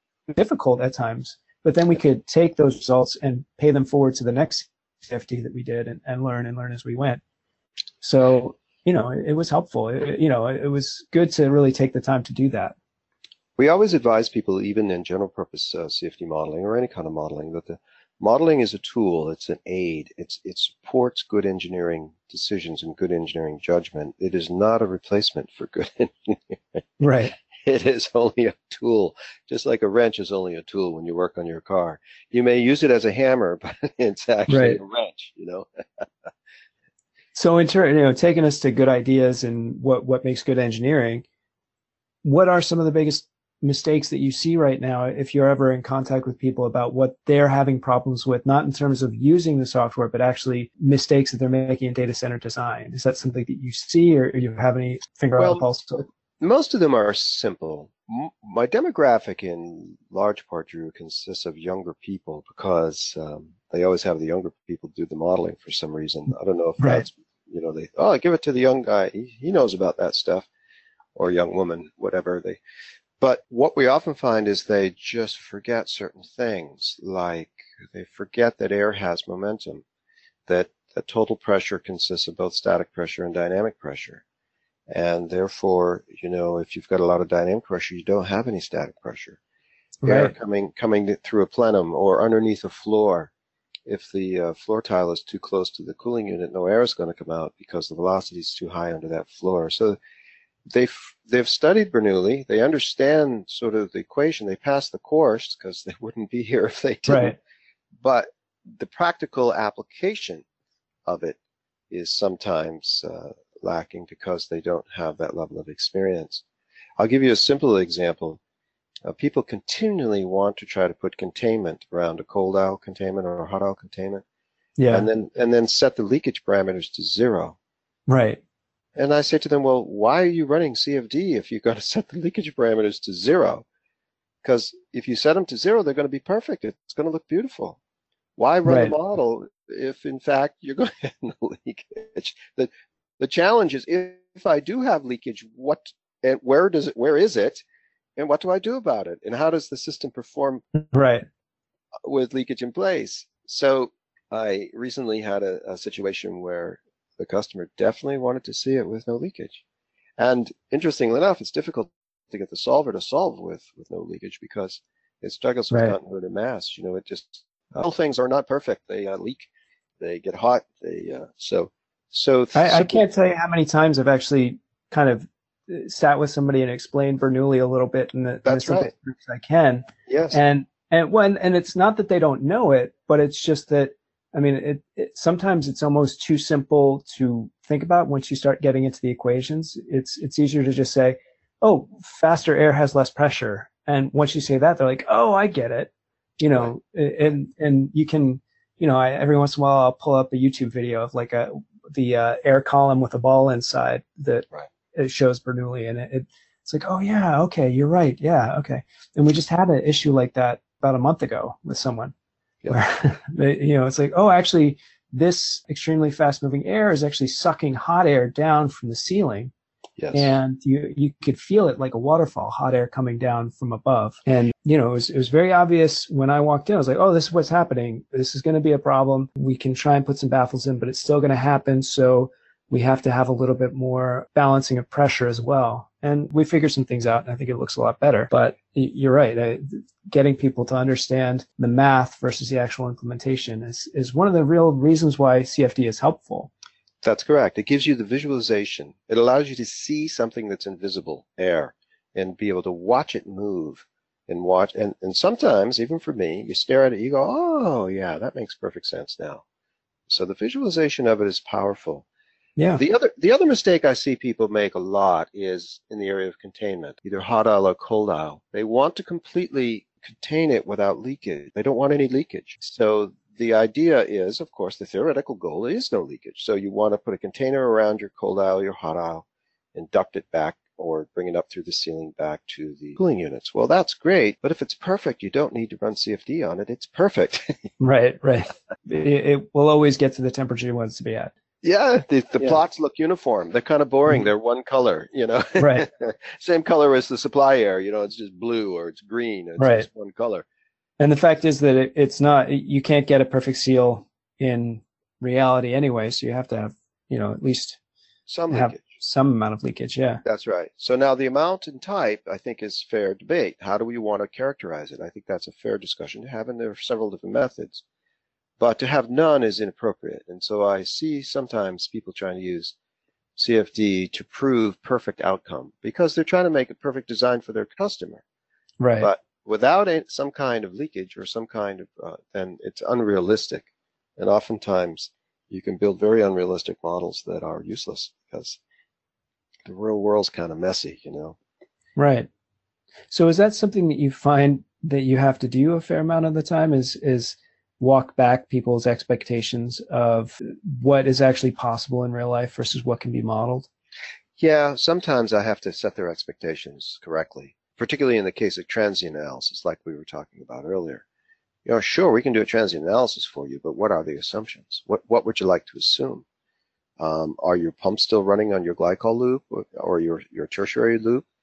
difficult at times, but then we could take those results and pay them forward to the next CFD that we did and, and learn and learn as we went. So, you know, it, it was helpful. you know, it was good to really take the time to do that. We always advise people, even in general purpose uh, CFD modeling or any kind of modeling, that the Modeling is a tool, it's an aid, it's, it supports good engineering decisions and good engineering judgment. It is not a replacement for good engineering. Right. It is only a tool, just like a wrench is only a tool when you work on your car. You may use it as a hammer, but it's actually right. a wrench, you know. so in turn, you know, taking us to good ideas and what, what makes good engineering, what are some of the biggest mistakes that you see right now if you're ever in contact with people about what they're having problems with, not in terms of using the software, but actually mistakes that they're making in data center design? Is that something that you see or you have any finger well, on the pulse? Most of them are simple. My demographic in large part, Drew, consists of younger people because um, they always have the younger people do the modeling for some reason. I don't know if right. that's, you know, they, oh, give it to the young guy. He, he knows about that stuff or young woman, whatever they, but what we often find is they just forget certain things, like they forget that air has momentum, that, that total pressure consists of both static pressure and dynamic pressure. And therefore, you know, if you've got a lot of dynamic pressure, you don't have any static pressure. Right. Air coming coming through a plenum or underneath a floor. If the uh, floor tile is too close to the cooling unit, no air is going to come out because the velocity is too high under that floor. So they've they've studied Bernoulli. They understand sort of the equation. They passed the course because they wouldn't be here if they didn't. Right. But the practical application of it is sometimes uh, lacking because they don't have that level of experience. I'll give you a simple example. uh, people continually want to try to put containment around a cold aisle containment or a hot aisle containment. Yeah. And then and then set the leakage parameters to zero. Right. And I say to them, well, why are you running CFD if you're going to set the leakage parameters to zero? Because if you set them to zero, they're going to be perfect. It's going to look beautiful. Why run Right. the model if, in fact, you're going to have no leakage? The the challenge is if, if I do have leakage, what and where does it? Where is it? And what do I do about it? And how does the system perform Right. with leakage in place. So I recently had a, a situation where the customer definitely wanted to see it with no leakage. And interestingly enough, it's difficult to get the solver to solve with, with no leakage because it struggles with Right. continuity mass. You know, it just, all things are not perfect. They uh, leak, they get hot, they, uh, so, so. I, I can't tell you how many times I've actually kind of uh, sat with somebody and explained Bernoulli a little bit in the, in the right. I can. Yes. And and when and it's not that they don't know it, but it's just that I mean, it, it sometimes it's almost too simple to think about once you start getting into the equations. It's it's easier to just say, "Oh, faster air has less pressure," and once you say that, they're like, "Oh, I get it," you know. And and you can, you know, I, every once in a while I'll pull up a YouTube video of like a the uh, air column with a ball inside that Right. it shows Bernoulli, and it, it it's like, "Oh yeah, okay, you're right, yeah, okay." And we just had an issue like that about a month ago with someone. Where they, you know it's like oh actually this extremely fast moving air is actually sucking hot air down from the ceiling. Yes. and you you could feel it like a waterfall hot air coming down from above. And you know it was, it was very obvious when i walked in i was like oh this is what's happening. This is going to be a problem. We can try and put some baffles in but it's still going to happen. So we have to have a little bit more balancing of pressure as well and we figured some things out and i think it looks a lot better but you're right I, getting people to understand the math versus the actual implementation is, is one of the real reasons why cfd is helpful That's correct. It gives you the visualization. It allows you to see something that's invisible, air, and be able to watch it move and watch. And, and sometimes, even for me, you stare at it, you go, oh, yeah, that makes perfect sense now. So the visualization of it is powerful. Yeah The other, the other mistake I see people make a lot is in the area of containment, either hot aisle or cold aisle. They want to completely contain it without leakage. They don't want any leakage. So the idea is, of course, the theoretical goal is no leakage. So you want to put a container around your cold aisle, your hot aisle, and duct it back or bring it up through the ceiling back to the cooling units. Well, that's great, but if it's perfect, you don't need to run CFD on it. It's perfect. right right it, it will always get to the temperature you want it to be at yeah, the, the Yeah. plots look uniform. They're kind of boring. Mhm. They're one color, you know. Right. Same color as the supply air, you know, it's just blue or it's green. It's Right. just one color. And the fact is that it, it's not, you can't get a perfect seal in reality anyway. So you have to have, you know, at least Some have leakage. some amount of leakage. Yeah. That's right. So now the amount and type, I think, is fair debate. How do we want to characterize it? I think that's a fair discussion to have, and there are several different methods. But to have none is inappropriate. And so I see sometimes people trying to use CFD to prove perfect outcome because they're trying to make a perfect design for their customer. Right. But without it, some kind of leakage or some kind of, uh, then it's unrealistic. And oftentimes you can build very unrealistic models that are useless because the real world's kind of messy, you know. right. So is that something that you find that you have to do a fair amount of the time is, is walk back people's expectations of what is actually possible in real life versus what can be modeled? Yeah, sometimes I have to set their expectations correctly, particularly in the case of transient analysis, like we were talking about earlier. You know, sure, we can do a transient analysis for you, but what are the assumptions? What what would you like to assume? Um, are your pumps still running on your glycol loop or, or your your tertiary loop?